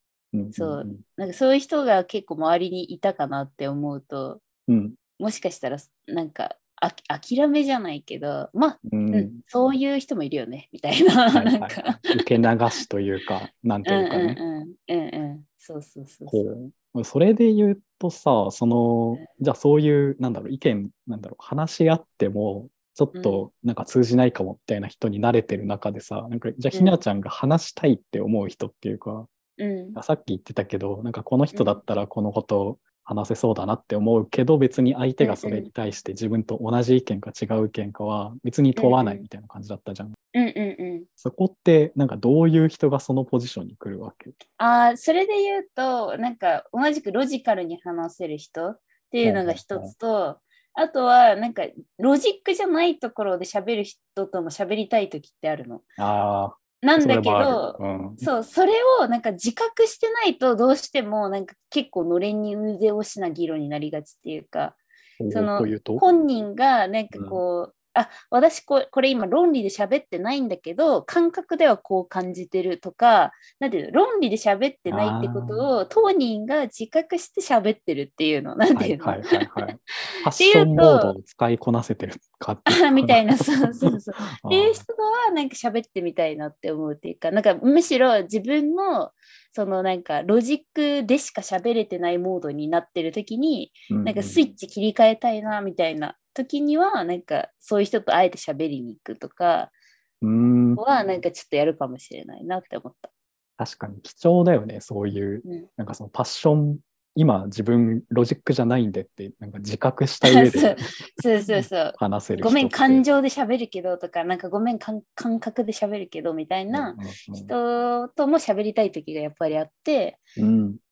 うんうんそうなんかそういう人が結構周りにいたかなって思うとうん。もしかしたらなんかあき諦めじゃないけどまあ、うん。うんそういう人もいるよねみたいな、はいは ないんはか。い受け流しというか、なんうてんういんうかね。うんうんうんそうそうそうそうこうそれで言うとさ、そのうん、じゃあそういう、なんだろう、意見、なんだろう、話し合っても、ちょっとなんか通じないかもみたいな人に慣れてる中でさ、なんかじゃあひなちゃんが話したいって思う人っていうか、うんさっき言ってたけど、なんかこの人だったらこのこと話せそうだなって思うけど、別に相手がそれに対して自分と同じ意見か違う意見かは別に問わないみたいな感じだったじゃん。うんうんうんそこって、なんかどういう人がそのポジションに来るわけあーそれで言うとなんか同じくロジカルに話せる人っていうのが一つとあとはなんかロジックじゃないところで喋る人とも喋りたい時ってあるの。あなあ、んそだれけもあるどうんそう、それをなんか自覚してないとどうしてもなんか結構のれんに腕押しな議論になりがちっていうか、そのというと本人がなんかこう、あ、私ここれ今論理で喋ってないんだけど、感覚ではこう感じてるとか、なんていうの、論理で喋ってないってことを当人が自覚して喋ってるっていうの、なんはていいうの、はいはい はい。ファッションモードを使いこなせてるか ってうみたいな、そうそうそう。あーっていう人とはなんか喋ってみたいなって思うっていうかなんかむしろ自分のそのなんかロジックでしか喋れてないモードになってる時になんかスイッチ切り替えたいなみたいな時にはなんかそういう人とあえて喋りに行くとかうんうんはなんかちょっとやるかもしれないなって思った。確かに貴重だよね、そういう。うんなんかそのパッション、今自分ロジックじゃないんでって、なんか自覚した上 そうでそうそうそう。話せる人ごめんって感情で喋るけどとかなんかごめん感感覚で喋るけどみたいなうんうんうん人とも喋りたい時がやっぱりあって、うん